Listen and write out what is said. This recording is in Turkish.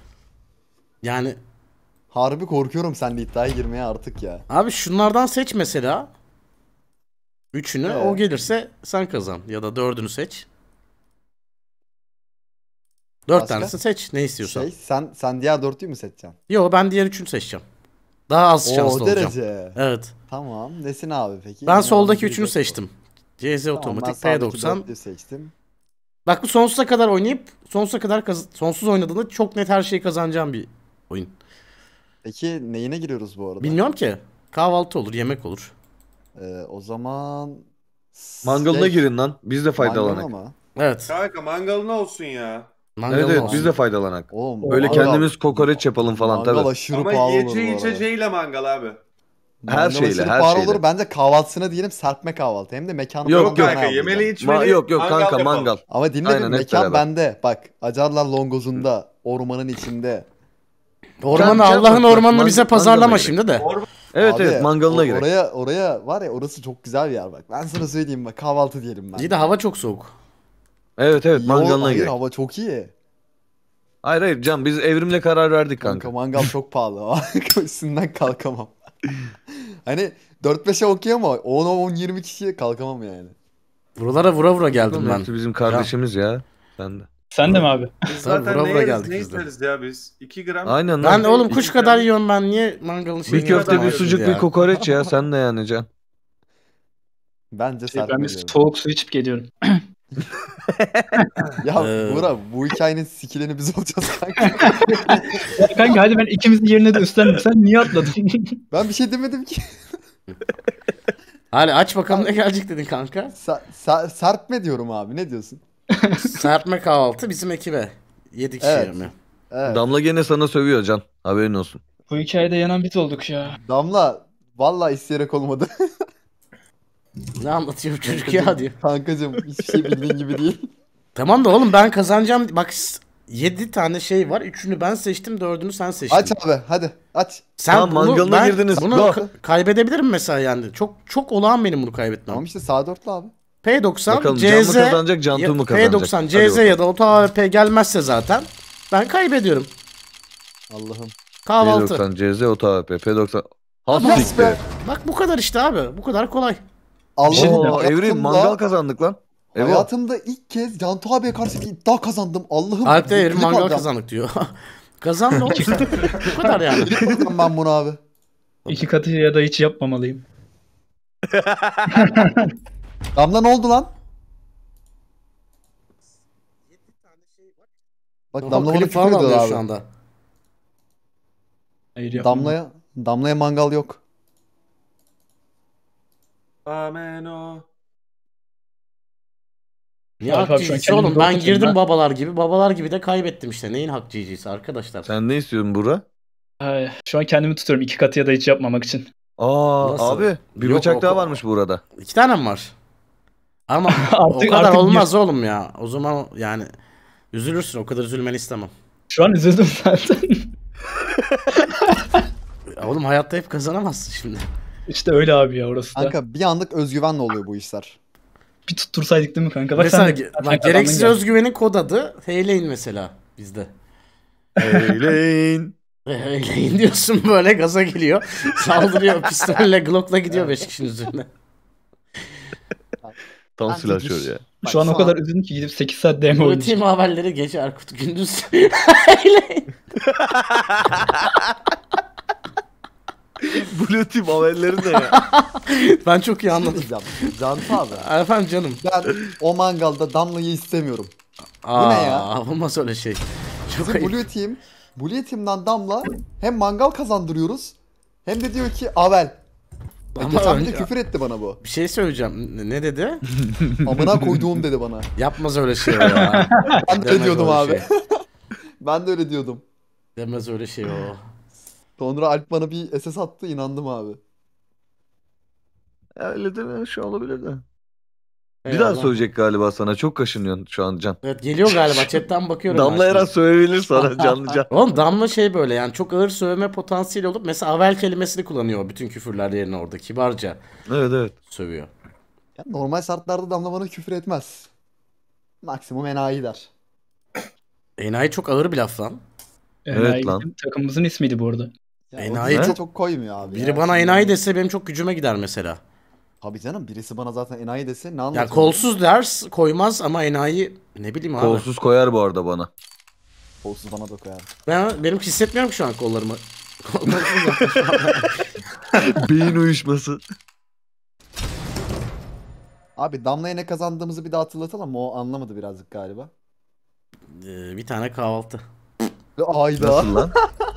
Yani harbi korkuyorum seninle iddiaya girmeye artık ya. abi şunlardan seç mesela. Üçünü Evet. o gelirse sen kazan. Ya da dördünü seç. Dört Başka? tanesini seç. Ne istiyorsan. Şey sen sen diğer dörtlüyü mü seçeceksin? Yo ben diğer üçünü seçeceğim. Daha az O şanslı olacağım. derece. Evet. Tamam. Nesin abi peki? Ben soldaki üçünü seçtim. CZ otomatik sağdaki P90. dörtlüyü seçtim. Bak bu sonsuza kadar oynayıp sonsuza kadar kaz- sonsuz oynadığında çok net her şeyi kazanacağım bir oyun. Peki neyine giriyoruz bu arada? Bilmiyorum ki. Kahvaltı olur, yemek olur. Ee, o zaman Mangalına Şey, girin lan. Biz de mangalına faydalanak. mı? Evet. Kanka mangalına olsun ya. mangal Evet evet olsun. biz de faydalanak. Oğlum Böyle mangal- kendimiz kokoreç yapalım falan mangal tabii. aşırı Ama pahalı olur yiyeceği bu arada. içeceğiyle mangal abi. Her Mangal şeyle, aşırı her pahalı şeyle. olur. Bence kahvaltısına diyelim serpme kahvaltı. Hem de mekanı Yok, Yok kanka yemeli içmeli. Ma- yok yok mangal kanka yapalım. mangal. Ama dinle Aynen, bir hep mekan beraber. bende. Bak Acarlar Longoz'unda, ormanın içinde. Ormanı Can- can Allah'ın bak, ormanını man- bize pazarlama şimdi de. Evet Abi, evet mangalına o-. Oraya oraya var ya orası çok güzel bir yer bak. Ben sana söyleyeyim bak kahvaltı diyelim ben. İyi de hava çok soğuk. Evet evet Yo, mangalına hayır, hava çok iyi. Hayır hayır Can biz evrimle karar verdik Kanka, kanka. mangal çok pahalı. Üstünden kalkamam. hani 4-5'e okey ama 10-10-20 kişiye kalkamam yani. Buralara vura vura geldim ben. hepsi bizim kardeşimiz ya. Sen de. Sen de mi abi? Biz zaten vura ne yeriz geldik ne biz de. isteriz ya biz. 2 gram. Aynen Ben lan. oğlum kuş kadar yiyorum ben niye mangalın şeyini Bir köfte bir sucuk ya? bir kokoreç ya sen de yani Can. Bence Şey, ben bir soğuk su içip geliyorum. Ya Ee, Burak bu hikayenin sikileni biz olacağız kanka. Ya kanka hadi ben ikimizin yerine de üstlendim. Sen niye atladın? ben bir şey demedim ki. Hadi aç bakalım ne gelecek dedin kanka. Sa- sa- serpme diyorum abi ne diyorsun? Serpme kahvaltı bizim ekibe. 7 kişi Evet. mi? Evet. Damla gene sana sövüyor Can. Haberin olsun. Bu hikayede yanan bit olduk ya. Damla vallahi isteyerek olmadı. Ne anlatıyor bu çocuk ya diyor. Kankacım hiçbir şey bildiğin gibi değil. Tamam da oğlum ben kazanacağım. Bak 7 tane şey var. Üçünü ben seçtim, dördünü sen seçtin. Aç abi hadi aç. Sen Tamam, bunu, mangalına ben girdiniz. Bunu Go. ka- kaybedebilirim mesela yani. Çok çok olağan benim bunu kaybetmem. Tamam işte sağ dörtlü abi. P90 Bakalım Can mı CZ kazanacak Cantu mu kazanacak? P90 Hadi CZ ya da Oto AWP gelmezse zaten ben kaybediyorum. Allah'ım. Kahvaltı. P90 CZ Oto AWP P90. Has Yes siktir. be. Bak bu kadar işte abi. Bu kadar kolay. Allah Evrim mangal kazandık lan. Evet. Hayatımda ilk kez Cantu abiye karşı bir iddia kazandım. Allah'ım. Alp de evrim mangal kazandık diyor. Kazan ne olursa. bu kadar yani. Ben bunu abi. İki katı ya da hiç yapmamalıyım. Damla ne oldu lan? Bak Damla Damla bana klip küfür falan ediyor alıyor abi. şu anda. Hayır. Damlaya, Damlaya mangal yok. Amen o. Niye Alp abi şu an cicisi oğlum? Ben girdim ha. babalar gibi. Babalar gibi de kaybettim işte. Neyin hak cicisi arkadaşlar? Sen ne istiyorsun Bura? Ay, şu an kendimi tutuyorum iki katı ya da hiç yapmamak için. Aa Nasıl? abi bir Yok, bıçak daha varmış burada. İki tane mi var? Ama o Artık- kadar artık olmaz oğlum ya. O zaman yani üzülürsün. O kadar üzülmeni istemem. Şu an üzüldüm zaten. Oğlum hayatta hep kazanamazsın şimdi. işte öyle abi ya orası da. Kanka bir anlık özgüvenle oluyor bu işler. Bir tuttursaydık değil mi kanka? Bak mesela sen de bak, gereksiz özgüvenin kod adı Heyleyin mesela bizde. Eyleyin. Eleyin diyorsun böyle gaza geliyor. Saldırıyor pistolle Glock'la gidiyor beş kişinin üzerine. Tam düş- ya. Bak, Şu an o kadar üzüldüm ki gidip 8 saat DM Bu oynayacağım. team haberleri gece Erkut gündüz. Blue Team haberleri ne ya? ben çok iyi şey anladım. Cantu abi. Efendim canım. Ben o mangalda Damla'yı istemiyorum. Aa, ne ya? Olmaz öyle şey. Çok Bizim ayıp. Blue Team, Blue Team'den Damla hem mangal kazandırıyoruz hem de diyor ki Avel. Ama Geçen bir de önce- küfür etti bana bu. Bir şey söyleyeceğim. Ne- Ne dedi? Amına koyduğum dedi bana. Yapmaz öyle şey o ya. Ben de Demez öyle diyordum öyle abi. şey. Ben de öyle diyordum. Demez öyle şey o. Sonra Alp bana bir SS attı inandım abi. Öyle deme an olabilir de. Bir Eyvallah. daha söyleyecek galiba sana. Çok kaşınıyorsun şu an Can. Evet geliyor galiba chatten bakıyorum. ben Damla şimdi. Eren söyleyebilir sana canlı can. Oğlum Damla şey böyle yani çok ağır sövme potansiyeli olup mesela avel kelimesini kullanıyor bütün küfürler yerine orada kibarca Evet evet. sövüyor. Ya normal şartlarda Damla bana küfür etmez. Maksimum enayi der. Enayi çok ağır bir laf lan. Evet Enayi lan. bizim Takımımızın ismiydi bu arada. Ya Enayi o çok- çok koymuyor abi. Biri ya. bana enayi dese benim çok gücüme gider mesela. Tabii canım birisi bana zaten enayi dese ne Ya anlatıyor? kolsuz ders koymaz ama enayi ne bileyim abi. Kolsuz koyar bu arada bana. Kolsuz bana da koyar. Ben benim hissetmiyorum ki şu an kollarımı. Beyin uyuşması. Abi Damla'ya ne kazandığımızı bir daha hatırlatalım mı? O anlamadı birazcık galiba. Ee, bir tane kahvaltı. Ayda. Nasıl lan?